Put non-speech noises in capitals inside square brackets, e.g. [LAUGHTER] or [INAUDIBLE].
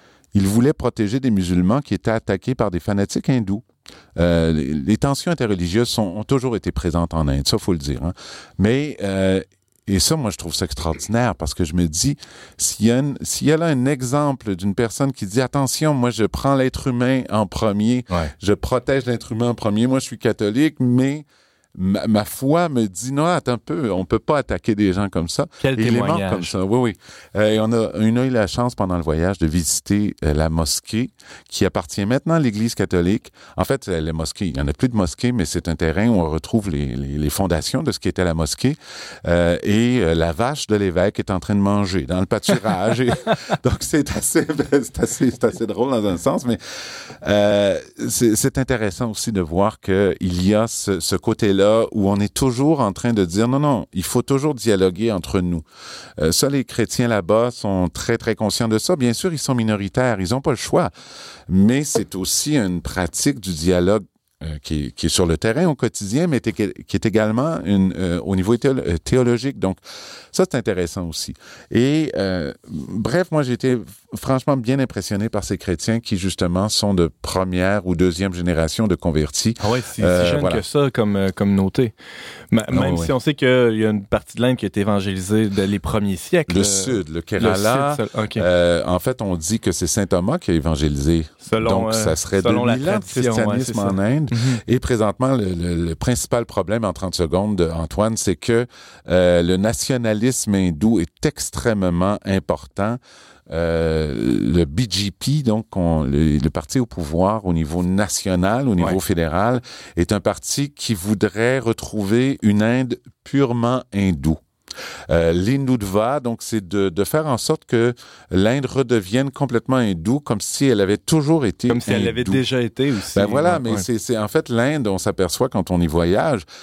Il voulait protéger des musulmans qui étaient attaqués par des fanatiques hindous. Euh, les, les tensions interreligieuses sont, ont toujours été présentes en Inde, ça faut le dire. hein. Mais euh, et ça, moi, je trouve ça extraordinaire parce que je me dis, s'il y a, s'il y a là un exemple d'une personne qui dit, attention, moi, je prends l'être humain en premier, je protège l'être humain en premier, moi, je suis catholique, mais ma, foi me dit non, attends un peu, on peut pas attaquer des gens comme ça. Quel et témoignage. comme ça. Oui, oui. Euh, et on a, on a eu la chance pendant le voyage de visiter euh, la mosquée qui appartient maintenant à l'Église catholique. En fait, la mosquée, il y en a plus de mosquée, mais c'est un terrain où on retrouve les, les, les, fondations de ce qui était la mosquée. Euh, et la vache de l'évêque est en train de manger dans le pâturage. et, [LAUGHS] donc c'est assez, c'est assez, c'est assez drôle dans un sens, mais c'est intéressant aussi de voir qu'il y a ce, ce côté-là où on est toujours en train de dire non, non, il faut toujours dialoguer entre nous. Euh, ça, les chrétiens là-bas sont très, très conscients de ça. Bien sûr, ils sont minoritaires, ils n'ont pas le choix. Mais c'est aussi une pratique du dialogue euh, qui, qui, est sur le terrain au quotidien, mais qui est également une, euh, au niveau théologique. Donc, ça, c'est intéressant aussi. Et euh, bref, moi, j'ai été franchement bien impressionné par ces chrétiens qui, justement, sont de première ou deuxième génération de convertis. Ah ouais, c'est euh, si jeune voilà. que ça comme euh, communauté. Ma, même si ouais. on sait qu'il y a une partie de l'Inde qui a été évangélisée dès les premiers siècles. Le sud, le Kerala. Le sud, okay. en fait, on dit que c'est saint Thomas qui a évangélisé. Selon, Donc, ça serait 2000 ans de christianisme ouais, en Inde. Mm -hmm. Et présentement, le, le, le, principal problème en 30 secondes, Antoine, c'est que le nationalisme hindou est extrêmement important. Euh, le BJP, donc on, le, le, parti au pouvoir au niveau national, au niveau ouais. fédéral, est un parti qui voudrait retrouver une Inde purement hindoue. Euh, L'Hindutva, donc, c'est de, de, faire en sorte que l'Inde redevienne complètement hindoue, comme si elle avait toujours été Comme si hindoue. elle avait déjà été aussi. Ben voilà, mais ouais. c'est en fait l'Inde, on s'aperçoit quand on y voyage,